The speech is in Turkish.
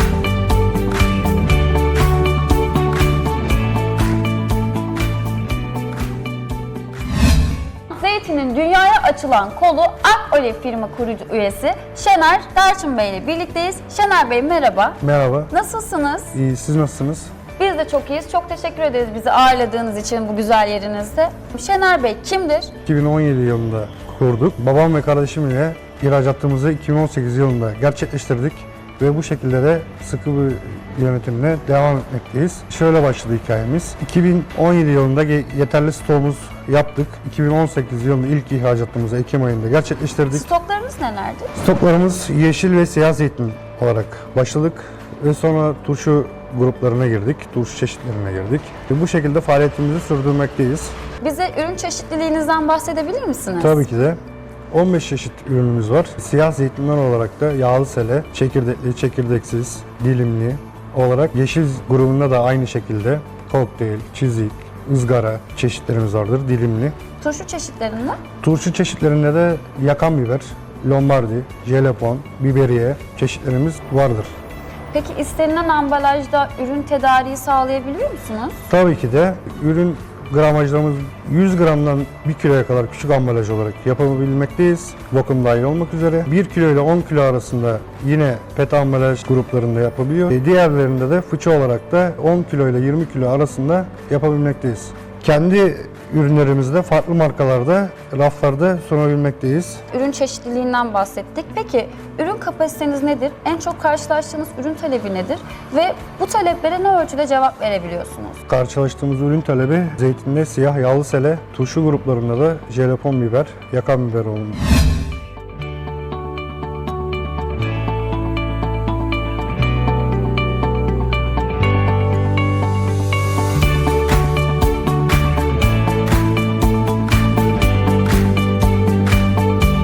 Zeytin'in dünyaya açılan kolu Ak Olive firma kurucu üyesi Şener Darçın Bey ile birlikteyiz. Şener Bey merhaba. Merhaba. Nasılsınız? İyi, siz nasılsınız? Biz de çok iyiyiz. Çok teşekkür ederiz bizi ağırladığınız için bu güzel yerinizde. Şener Bey kimdir? 2017 yılında kurduk. Babam ve kardeşim ile ihracatımızı 2018 yılında gerçekleştirdik ve bu şekilde de sıkı bir yönetimle devam etmekteyiz. Şöyle başladı hikayemiz. 2017 yılında yeterli stoğumuz yaptık. 2018 yılında ilk ihracatımızı Ekim ayında gerçekleştirdik. Stoklarınız nelerdir? Stoklarımız yeşil ve siyah zeytin olarak başladık ve sonra turşu gruplarına girdik, turşu çeşitlerine girdik. Ve bu şekilde faaliyetimizi sürdürmekteyiz. Bize ürün çeşitliliğinizden bahsedebilir misiniz? Tabii ki de 15 çeşit ürünümüz var. Siyah zeytinler olarak da yağlı sele, çekirdekli, çekirdeksiz, dilimli olarak yeşil grubunda da aynı şekilde kokteyl, çizik, ızgara çeşitlerimiz vardır, dilimli. Turşu çeşitlerinde Turşu çeşitlerinde de yakan biber, lombardi, jelepon, biberiye çeşitlerimiz vardır. Peki istenilen ambalajda ürün tedariği sağlayabiliyor musunuz? Tabii ki de ürün gramajlarımız 100 gramdan 1 kiloya kadar küçük ambalaj olarak yapabilmekteyiz. Vakum dahil olmak üzere. 1 kilo ile 10 kilo arasında yine pet ambalaj gruplarında yapabiliyor. E, Diğerlerinde de fıçı olarak da 10 kilo ile 20 kilo arasında yapabilmekteyiz. Kendi ürünlerimizde farklı markalarda raflarda sunabilmekteyiz. Ürün çeşitliliğinden bahsettik. Peki ürün kapasiteniz nedir? En çok karşılaştığınız ürün talebi nedir? Ve bu taleplere ne ölçüde cevap verebiliyorsunuz? Karşılaştığımız ürün talebi zeytinde siyah yağlı sele, turşu gruplarında da jelepon biber, yakan biber olmuş.